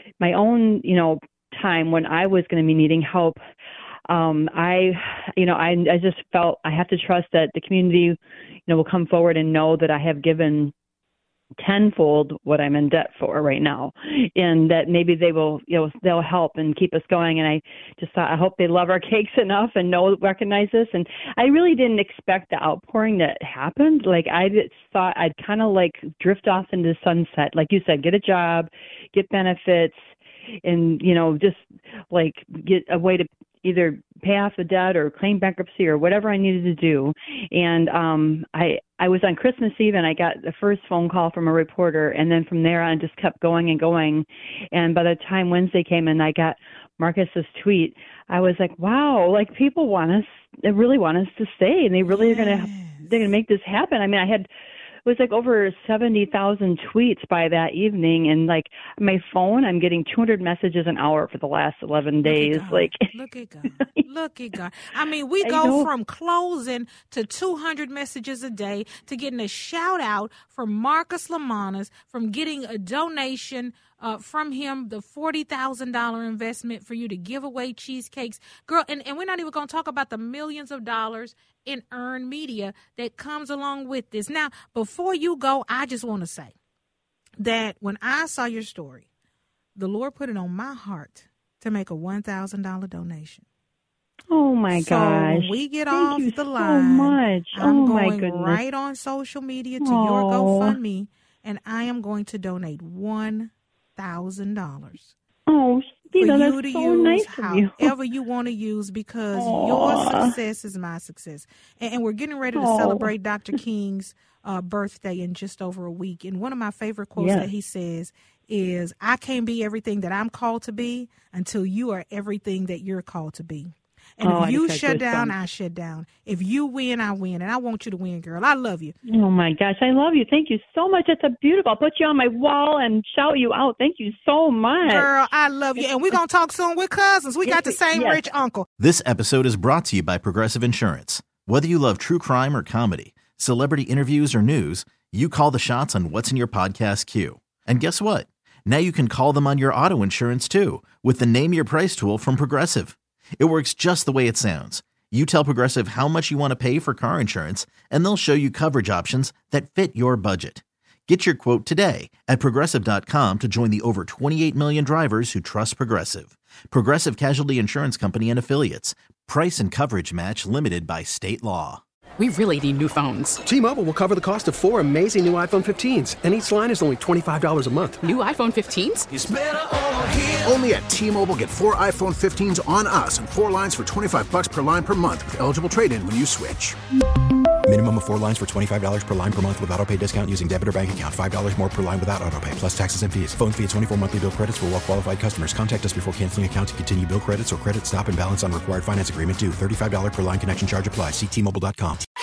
my own, you know, time when I was going to be needing help, um, I, you know, I I just felt I have to trust that the community, you know, will come forward and know that I have given tenfold what I'm in debt for right now, and that maybe they will, you know, they'll help and keep us going. And I just thought, I hope they love our cakes enough and know recognize this. And I really didn't expect the outpouring that happened. Like I just thought I'd kind of like drift off into sunset, like you said, get a job, get benefits, and you know, just like get a way to either pay off the debt or claim bankruptcy or whatever I needed to do. And um I I was on Christmas Eve and I got the first phone call from a reporter and then from there on just kept going and going. And by the time Wednesday came and I got Marcus's tweet, I was like, wow, like people want us they really want us to stay and they really yes. are gonna they're gonna make this happen. I mean I had was like over 70,000 tweets by that evening. And like my phone I'm getting 200 messages an hour for the last 11 days look like look at God. Look at God. I mean we go from closing to 200 messages a day to getting a shout out from Marcus Lemonis from getting a donation uh, from him the $40,000 investment for you to give away cheesecakes. Girl, and, and we're not even going to talk about the millions of dollars in earned media that comes along with this. Now, before you go, I just want to say that when I saw your story, the Lord put it on my heart to make a $1,000 donation. Oh my so gosh. We get Thank off you the so line, much. I'm oh going my goodness. right on social media to oh. your GoFundMe and I am going to donate one thousand dollars. Oh, Gina, for you to so use nice however you. you want to use because Aww. your success is my success. And, and we're getting ready to Aww. celebrate Dr. King's uh, birthday in just over a week. And one of my favorite quotes that he says is I can't be everything that I'm called to be until you are everything that you're called to be. And Oh, if you shut down, goosebumps. I shut down. If you win, I win. And I want you to win, girl. I love you. Oh my gosh, I love you. Thank you so much. That's a beautiful. I'll put you on my wall and shout you out. Thank you so much. Girl, I love you. And we're going to talk soon. We're cousins. We got the same Yes. rich uncle. This episode is brought to you by Progressive Insurance. Whether you love true crime or comedy, celebrity interviews or news, you call the shots on what's in your podcast queue. And guess what? Now you can call them on your auto insurance too with the Name Your Price tool from Progressive. It works just the way it sounds. You tell Progressive how much you want to pay for car insurance, and they'll show you coverage options that fit your budget. Get your quote today at progressive.com to join the over 28 million drivers who trust Progressive. Progressive Casualty Insurance Company and Affiliates. Price and coverage match limited by state law. We really need new phones. T-Mobile will cover the cost of four amazing new iPhone 15s, and each line is only $25 a month. New iPhone 15s? Only at T-Mobile get four iPhone 15s on us and four lines for 25 bucks per line per month with eligible trade-in when you switch. Minimum of four lines for $25 per line per month with auto pay discount using debit or bank account. $5 more per line without auto pay, plus taxes and fees. Phone fee 24 monthly bill credits for all well qualified customers. Contact us before canceling account to continue bill credits or credit stop and balance on required finance agreement due. $35 per line connection charge apply. Ctmobile.com.